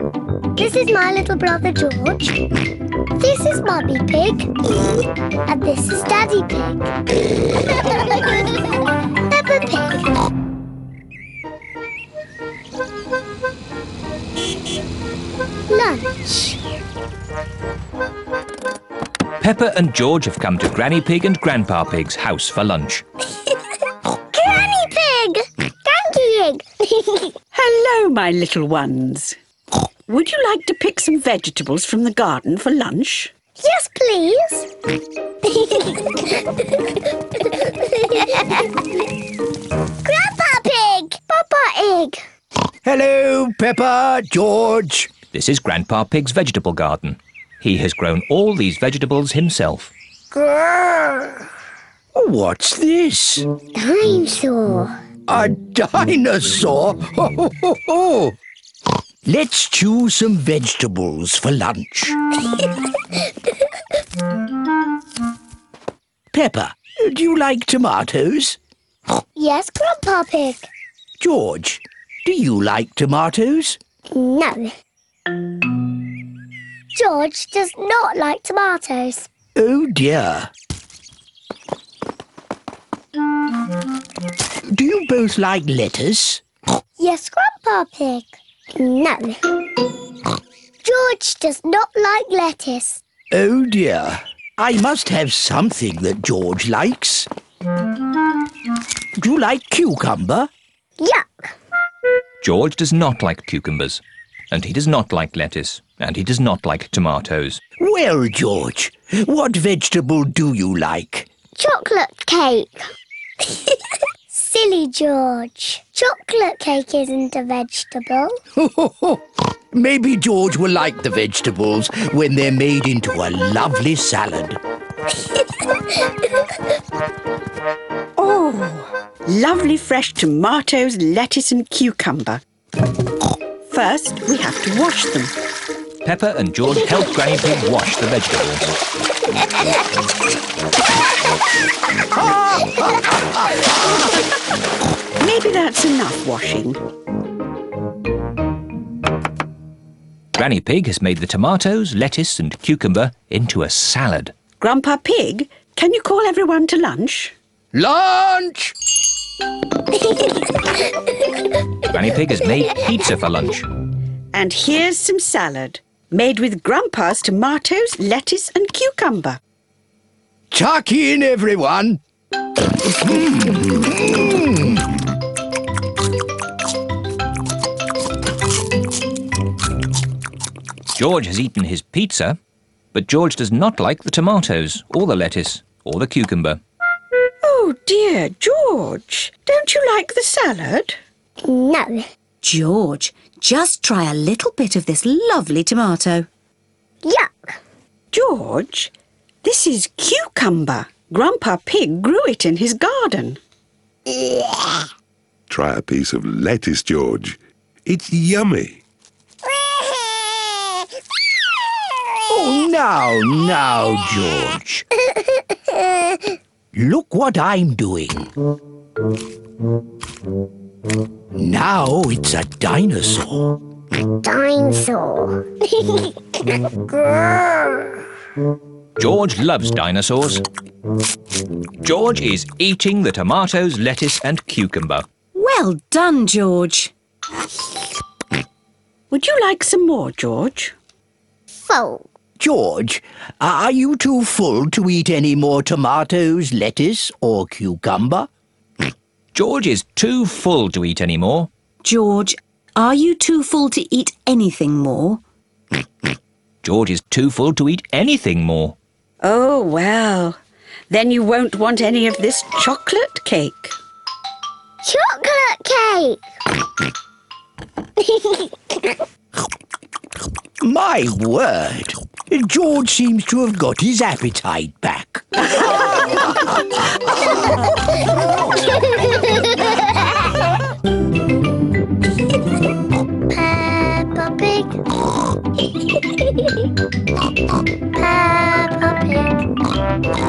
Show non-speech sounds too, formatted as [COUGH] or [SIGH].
This is my little brother George. This is Mummy Pig. And this is Daddy Pig. [LAUGHS] Peppa Pig. Lunch. [LAUGHS] Pepper and George have come to Granny Pig and Grandpa Pig's house for lunch. Granny Pig! Granny Pig! [LAUGHS] Hello, my little ones. Would you like to pick some vegetables from the garden for lunch? yes, please. Grandpa Pig! Papa Egg! Hello, Peppa, George. This is Grandpa Pig's vegetable garden. He has grown all these vegetables himself. What's this? Dinosaur. A dinosaur? Ho, ho, ho, ho. Let's choose some vegetables for lunch. [LAUGHS] Peppa, do you like tomatoes? Yes, Grandpa Pig. George, do you like tomatoes? No. George does not like tomatoes. Oh dear. Do you both like lettuce? Yes, Grandpa Pig. No. George does not like lettuce. Oh dear. I must have something that George likes. Do you like cucumber? Yuck. George does not like cucumbers, and he does not like lettuce, and he does not like tomatoes. Well, George, what vegetable do you like? Chocolate cake. [LAUGHS] Silly George. Chocolate cake isn't a vegetable. Maybe George will like the vegetables when they're made into a lovely salad. Oh, lovely fresh tomatoes, lettuce, and cucumber. First, we have to wash them. Pepper and George help Granny Pig wash the vegetables. Maybe that's enough washing. Granny Pig has made the tomatoes, lettuce, and cucumber into a salad. Grandpa Pig, can you call everyone to lunch? Lunch! Granny Pig has made pizza for lunch. And here's some salad made with Grandpa's tomatoes, lettuce, and cucumber. Chuck in, everyone. George has eaten his pizza, but George does not like the tomatoes, or the lettuce, or the cucumber. Oh dear, George, don't you like the salad? No. George, just try a little bit of this lovely tomato. Yuck. George, this is cucumber. Grandpa Pig grew it in his garden. Try a piece of lettuce, George. It's yummy. Oh, now, now, George. Look what I'm doing. Now it's a dinosaur. Dinosaur. [LAUGHS] George loves dinosaurs. George is eating the tomatoes, lettuce, and cucumber. Well done, George. Would you like some more, George? Full. George, are you too full to eat any more tomatoes, lettuce, or cucumber? George is too full to eat any more. George, are you too full to eat anything more? George is too full to eat anything more. Oh, well, then you won't want any of this chocolate cake. Chocolate cake. [LAUGHS] My word. George seems to have got his appetite back. Peppa